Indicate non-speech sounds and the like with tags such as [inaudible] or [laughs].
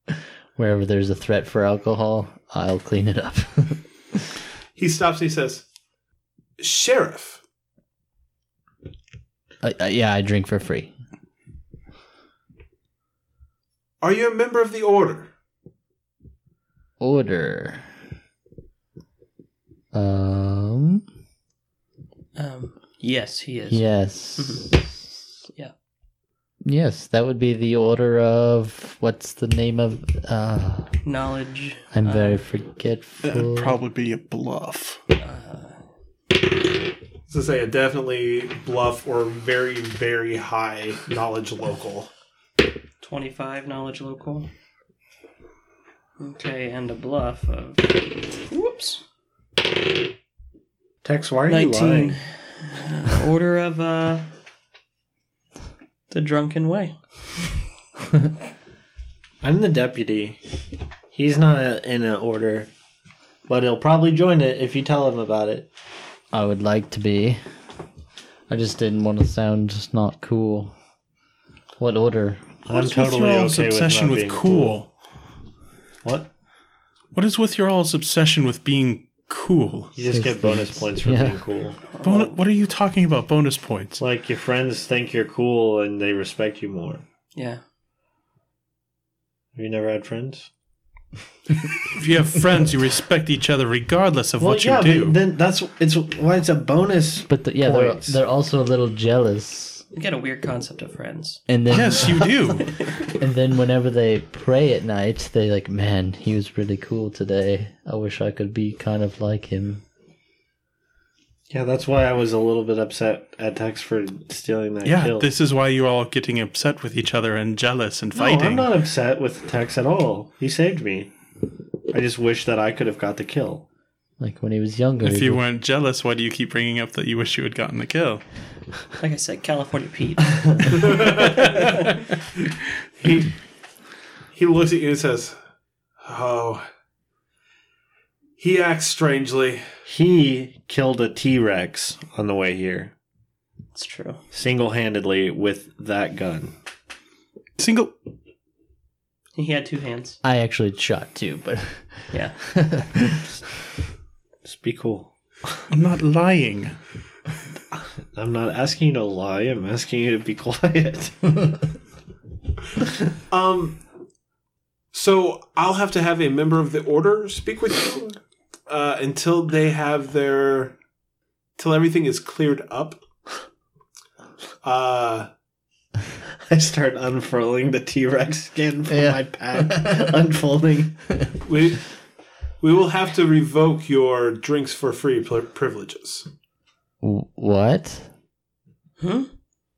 Wherever there's a threat for alcohol, I'll clean it up. [laughs] He stops and he says, Sheriff, I, I, yeah, I drink for free. are you a member of the order? Order. Um. Um, yes, he is. Yes. [laughs] Yeah. Yes, that would be the order of what's the name of? Uh, Knowledge. I'm uh, very It'd forgetful. probably be a bluff. So say a definitely bluff or very very high knowledge local. 25 knowledge local. Okay, and a bluff of. Whoops. Tex, why are you 19. lying? Uh, order of uh, the Drunken Way. I'm the deputy. He's not a, in an order, but he'll probably join it if you tell him about it. I would like to be. I just didn't want to sound just not cool. What order? What's with your all's obsession with, cool? What? What is with your all's obsession with being cool? You just Says get bonus things. points for Yeah. being cool. Bon- what are you talking about? Bonus points. Like your friends think you're cool and they respect you more. Yeah. Have you never had friends? If you have friends, you respect each other regardless of what you yeah, do. but then that's it's why it's a bonus. But the, yeah, they're, Points. they're also a little jealous. You get a weird concept of friends. And then, yes, [laughs] you do. and then whenever they pray at night, they like, man, he was really cool today. I wish I could be kind of like him. Yeah, that's why I was a little bit upset at Tex for stealing that Yeah, kill. this is why you're all getting upset with each other and jealous and no, fighting. I'm not upset with Tex at all. He saved me. I just wish that I could have got the kill. Like when he was younger. If he you would- weren't jealous, why do you keep bringing up that you wish you had gotten the kill? Like I said, California Pete. He he looks at you and says, "Oh." He acts strangely. He killed a T Rex on the way here, It's true. single handedly with that gun. Single. He had two hands. I actually shot too, but Yeah. Just be cool. I'm not lying. I'm not asking you to lie. I'm asking you to be [laughs] quiet. Um, so I'll have to have a member of the order speak with you uh, until they have their till everything is cleared up. Uh, I start unfurling the T Rex skin from Yeah. my pack, [laughs] unfolding. we we will have to revoke your drinks for free pri privileges. W- what? Hmm?